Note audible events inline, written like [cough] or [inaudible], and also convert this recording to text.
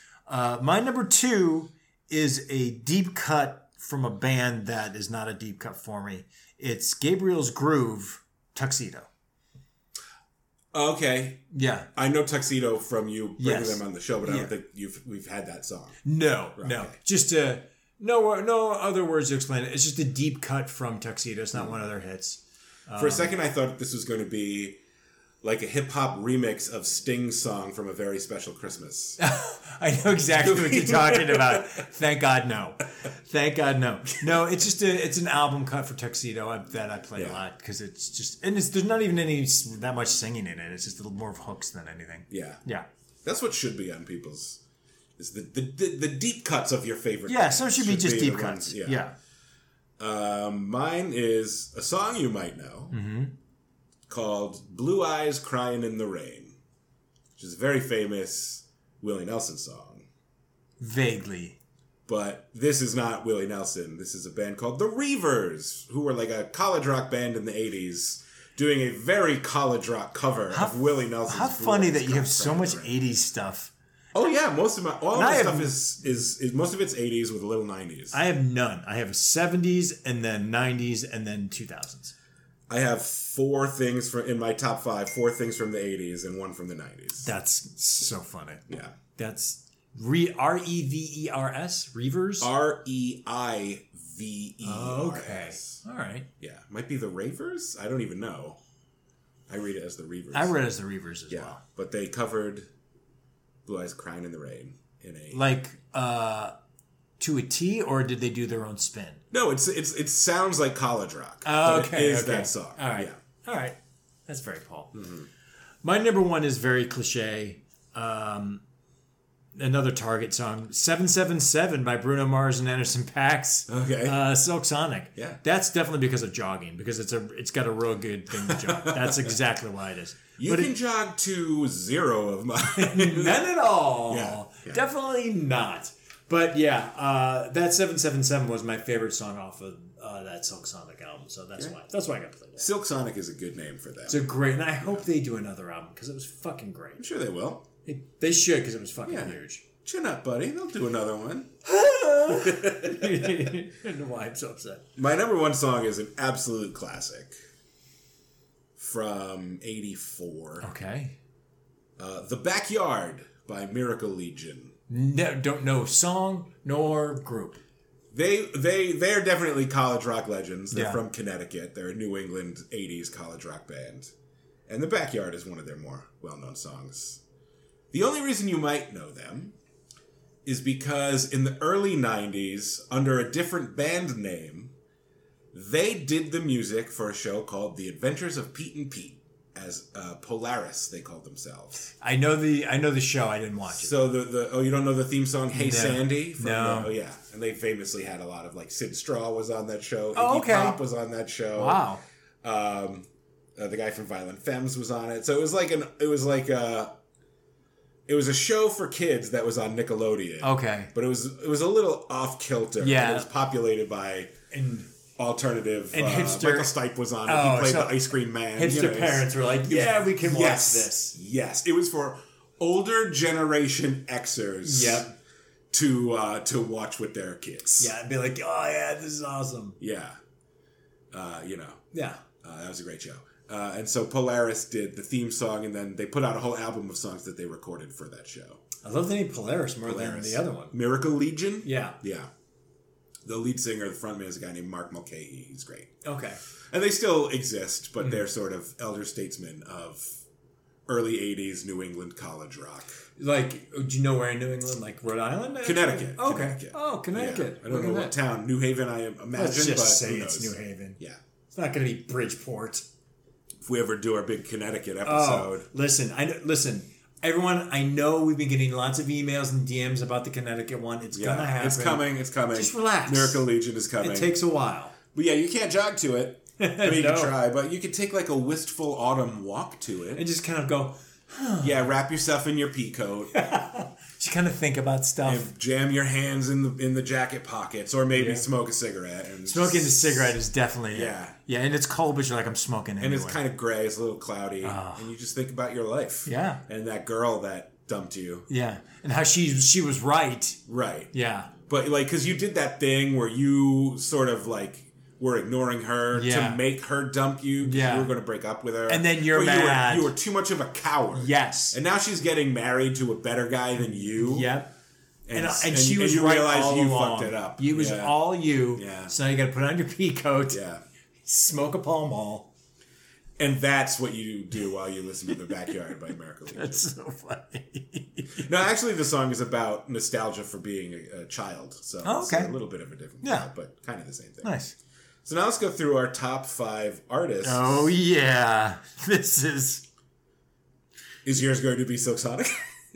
Uh, my number two is a deep cut from a band that is not a deep cut for me. It's Gabriel's Groove Tuxedo. Okay, Yeah. I know Tuxedo from you bringing Yes. them on the show, but I Yeah. don't think you've we've had that song. No, Right. no. Just a no, no other words to explain it. It's just a deep cut from Tuxedo. It's not one of their hits. Um, For a second, I thought this was going to be like a hip hop remix of Sting's song from A Very Special [laughs] Christmas. I [laughs] know exactly what you're talking about. Thank God, no. Thank God, no. [laughs] No, it's just a it's an album cut for Tuxedo I, that I play a Yeah. lot because it's just and it's there's not even any s- that much singing in it. It's just a little more of hooks than anything. yeah, Yeah, that's what should be on people's. Is the, the, the, the deep cuts of your favorite? yeah. So it should, be just the deep ones- cuts. yeah. Um, mine is a song you might know Mm-hmm. called Blue Eyes Crying in the Rain, which is a very famous Willie Nelson song. vaguely. But this is not Willie Nelson. This is a band called The Reavers, who were like a college rock band in the 80s, doing a very college rock cover How- of Willie Nelson's How Blue funny Eyes that you have so Crying in much the Rain. '80s stuff. Oh, yeah. Most of my, all And my I have- stuff is, is, is, most of it's 80s with a little 90s. I have none. I have '70s and then '90s and then 2000s. I have four things from in my top five, four things from the 80s and one from the 90s. That's so funny. Yeah. That's re R E V E R S Reavers. R E I V E. Oh, Okay. All right. Yeah. Might be the Ravers? I don't even know. I read it as the Reavers. I read it as the Reavers as Yeah. well. But they covered Blue Eyes Crying in the Rain in a. Like uh to a T, or did they do their own spin? no, it's it's it sounds like college rock. Oh, but okay, It is okay. that song. All right. Yeah. All right. That's very Paul. Mm-hmm. My number one is very cliche. Um, another Target song, 777 by Bruno Mars and Anderson Pax. Okay. Uh, Silk Sonic. Yeah. That's definitely because of jogging, because it's a it's got a real good thing to [laughs] jog. That's exactly why it is. you But can it- jog to zero of [laughs] mine. None at all. Yeah, yeah. Definitely not. But yeah, uh, that seven seven seven was my favorite song off of uh, that Silk Sonic album, so that's why that's why I got to play that. Silk Sonic is a good name for that. It's a great, and I hope they do another album because it was fucking I'm great. sure they will. It, they should because it was fucking Yeah. huge. [laughs] Chin up, buddy. They'll do another one. I don't know why I'm so upset. My number one song is an absolute classic from 84. Oh. Okay, Uh, the Backyard by Miracle Legion. no, don't know song nor group. They they they're definitely college rock legends. They're Yeah. from Connecticut. They're a New England 80s college rock band. And The Backyard is one of their more well-known songs. The only reason you might know them is because in the early 90s, under a different band name, they did the music for a show called The Adventures of Pete and Pete, as uh, Polaris, they called themselves. I know the I know the show. I didn't watch it. So, the, the oh, you don't know the theme song, Hey No. Sandy? No. the- oh, yeah. And they famously had a lot of, like, Sid Straw was on that show, Oh, Iggy okay. Pop was on that show. wow. Um, uh, the guy from Violent Femmes was on it. So it was like an it was like a it was a show for kids that was on Nickelodeon. Okay. But it was it was a little off kilter. Oh. Yeah. It was populated by And alternative And uh, hipster- Michael Stipe was on it. Oh, he played so- the ice cream man. you know, hipster it's- parents were like, "Yeah, we can yes, watch this." Yes. It was for older generation Xers Yep. to uh to watch with their kids. Yeah, I'd be like, "Oh yeah, this is awesome." Yeah. Uh, you know. Yeah. Uh, that was a great show. Uh, and so Polaris did the theme song, and then they put out a whole album of songs that they recorded for that show. I love the name Polaris more Polaris. than the other one. Miracle Legion? Yeah. Yeah. The lead singer, the frontman, is a guy named Mark Mulcahy. He's great. Okay. And they still exist, Hmm. but they're sort of elder statesmen of early 80s New England college rock. Like, do you know where in New England? Like Rhode Island? Connecticut. Okay. Connecticut. Oh, Connecticut. Yeah. I don't know Look what at that. town. New Haven, I imagine. Let's but just who say it's knows? New Haven. Yeah. It's not going to be Bridgeport. If we ever do our big Connecticut Oh, episode. listen, I know, listen, everyone. I know we've been getting lots of emails and DMs about the Connecticut one. It's yeah. gonna happen. It's coming. It's coming. Just relax. Miracle Legion is coming. It takes a while. But yeah, you can't jog to [laughs] it. [laughs] I mean, you No. can try, but you could take like a wistful autumn walk to And it. just kind of go. Yeah, wrap yourself in your pea coat Just kind of think about stuff. and jam your hands in the in the jacket pockets, or maybe Yeah. smoke a cigarette. And Smoking the cigarette is definitely it. Yeah. yeah, and it's cold, but you're like I'm smoking anyway. Ah. and it's kind of gray, it's a little cloudy, and you just think about your life. Yeah. and that girl that dumped you, yeah, and how she she was right. right? Yeah, But like, because you did that thing where you sort of like were ignoring her Yeah. to make her dump you. 'cause Yeah. you were going to break up with her, And then you're But you were- mad. You were, too much of a coward. yes, And now she's getting married to a better guy than you. yep. And, uh, and, and- she and was you right realize all you along. fucked it up. It was Yeah. all you. Yeah. So now you got to put on your [laughs] pea coat, Yeah. smoke a Pall Mall. And that's what you do while you listen to The Backyard by Miracle Legion. [laughs] That's so funny. No, actually, the song is about nostalgia for being a, a child. So Oh, it's okay. a little bit of a different Yeah. vibe, but kind of the same thing. nice. So now let's go through our top five artists. Oh yeah, this is Is yours going to be Silk Sonic?